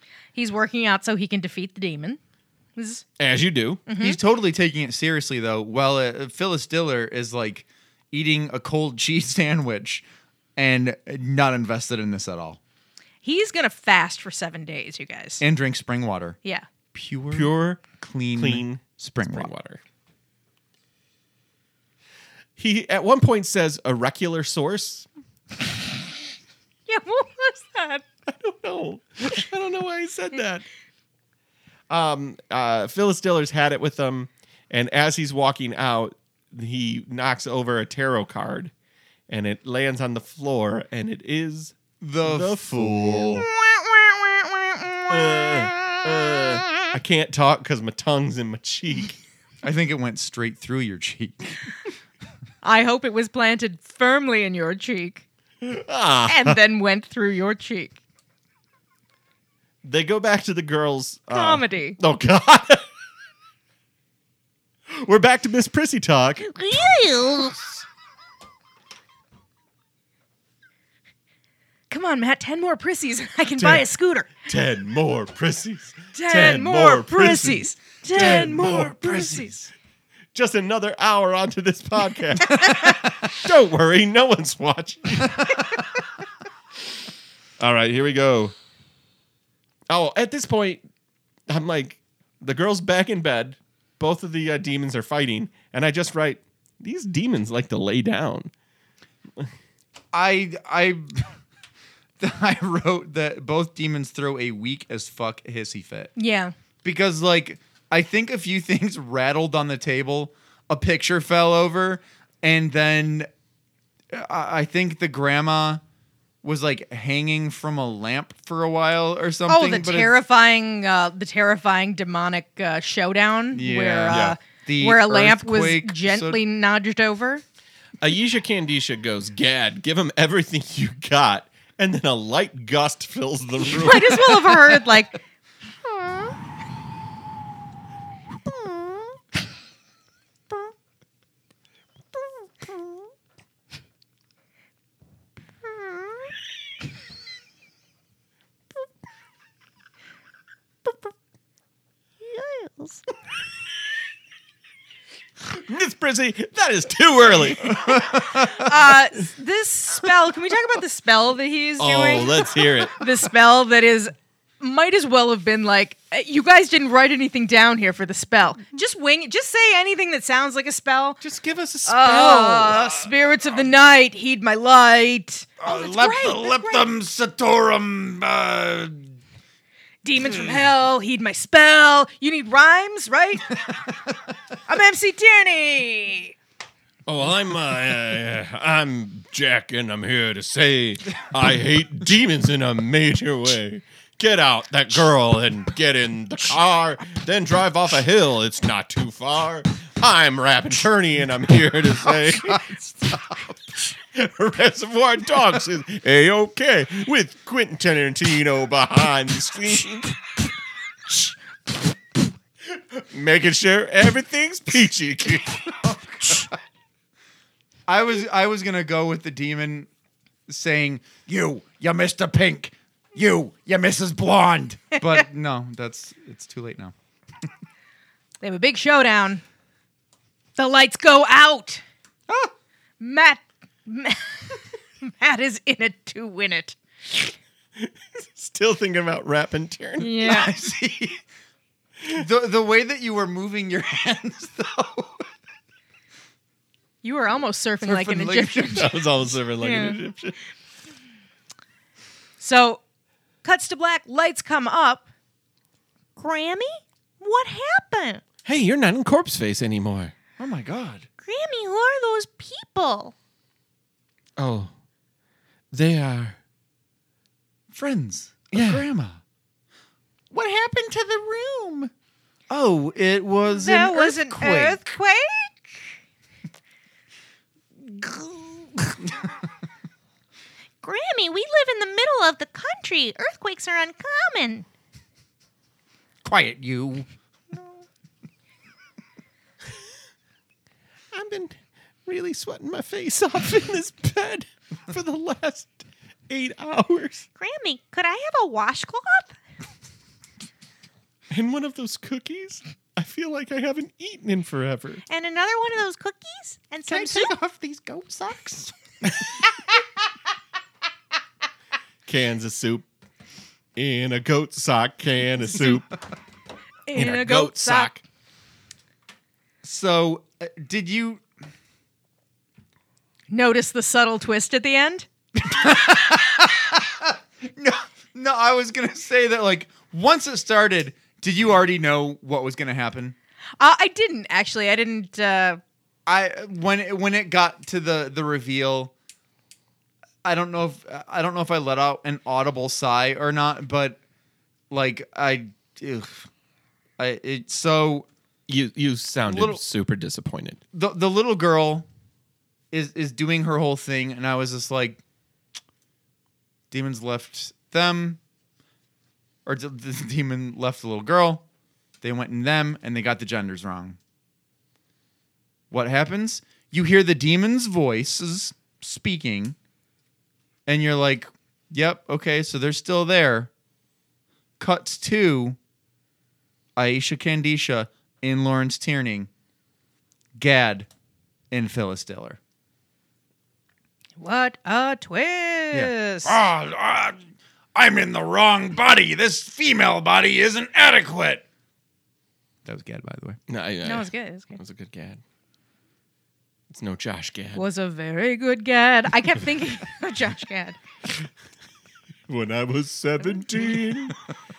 He's working out so he can defeat the demon. This is- as you do. He's totally taking it seriously though. While uh, Phyllis Diller is like eating a cold cheese sandwich and not invested in this at all, He's gonna fast for seven days, you guys. and drink spring water, yeah. pure, Pure clean, clean spring, spring water. water. He at one point says irregular source. Yeah, what was that? No, I don't know why he said that. Um, uh, Phyllis Diller's had it with them, and as he's walking out, he knocks over a tarot card, and it lands on the floor, and it is The, The fool. uh, uh, I can't talk because my tongue's in my cheek. I think it went straight through your cheek. I hope it was planted firmly in your cheek ah, and then went through your cheek. they go back to the girls. uh, Comedy. oh God, we're back to Miss Prissy talk. Come on, Matt, ten more prissies and I can buy a scooter. Ten more Prissies. Ten, more prissies. Ten, more prissies. Just another hour onto this podcast. Don't worry, no one's watching. All right, here we go. Oh, at this point, I'm like, the girl's back in bed. Both of the uh, demons are fighting, and I just write, these demons like to lay down. I I I wrote that both demons throw a weak as fuck hissy fit Yeah. because like I think a few things rattled on the table, a picture fell over, and then I, I think the grandma was like hanging from a lamp for a while or Oh, something. the but it's- terrifying, uh, the terrifying demonic uh, showdown Yeah. where uh, Yeah. The where a lamp was earthquake, so- gently nudged over. Ayesha Candisha goes, Gad, give him everything you got. And then a light gust fills the room. Might as well have heard like Miss Prissy, that is too early. uh, this spell. Can we talk about the spell that he's Oh, doing? let's hear it. the spell that is might as well have been like uh, you guys didn't write anything down here for the spell. Just wing. Just say anything that sounds like a spell. Just give us a spell. Oh, spirits of the night, heed my light. Oh, that's great, that's great. satorum. Uh, Demons from hell, heed my spell. You need rhymes, right? I'm MC Tierney. Oh, well, I'm uh, uh, I'm Jack, and I'm here to say I hate demons in a major way. Get out that girl and get in the car, then drive off a hill. It's not too far. I'm Rap Attorney, and I'm here to say Reservoir Dogs is a okay with Quentin Tarantino behind the scenes. Making sure everything's peachy. I was I was gonna go with the demon saying, "You, you're Mister Pink. You, you're Mrs. Blonde." But no, that's it's too late now. They have a big showdown. The lights go out. Matt, Matt, Matt is in it to win it. Still thinking about Rap and Tarantino. Yeah. See, the the way that you were moving your hands though. You were almost surfing, like an Surfing like- Egyptian. I was almost over like an Yeah. Egyptian. So, cuts to black, lights come up. Grammy, what happened? Hey, you're not in corpse face anymore. Oh my god. Grammy, who are those people? Oh, they are. Friends. of Yeah. Grandma. What happened to the room? Oh, it was There an was earthquake. an earthquake? Grammy, we live in the middle of the country. Earthquakes are uncommon. Quiet you. I've been really sweating my face off in this bed for the last eight hours. Grammy, could I have a washcloth? And one of those cookies, I feel like I haven't eaten in forever. And another one of those cookies? And some soup? off these goat socks? Cans of soup. In a goat sock can of soup. In, So, uh, did you Notice the subtle twist at the end? No, no, I was gonna say that like once it started, did you already know what was gonna happen? Uh, I didn't, actually. I didn't. Uh, I when it, when it got to the the reveal, I don't know if I don't know if I let out an audible sigh or not, but like I, ugh, I it so You you sounded Little- super disappointed. the the little girl is is doing her whole thing, and I was just like, demons left them, or d- the demon left the little girl. They went in them, and they got the genders wrong. What happens? You hear the demon's voices speaking, and you're like, "Yep, okay, so they're still there." Cuts to Aisha Candisha in Lawrence Tierney. Gad and Phyllis Diller. what a twist! Ah. I'm in the wrong body. This female body isn't adequate. That was Gad, by the way. No, I, I, No, it was good. It was It good. was a good gad. It's no Josh Gad. Was a very good Gad. I kept thinking of Josh Gad. When I was 17,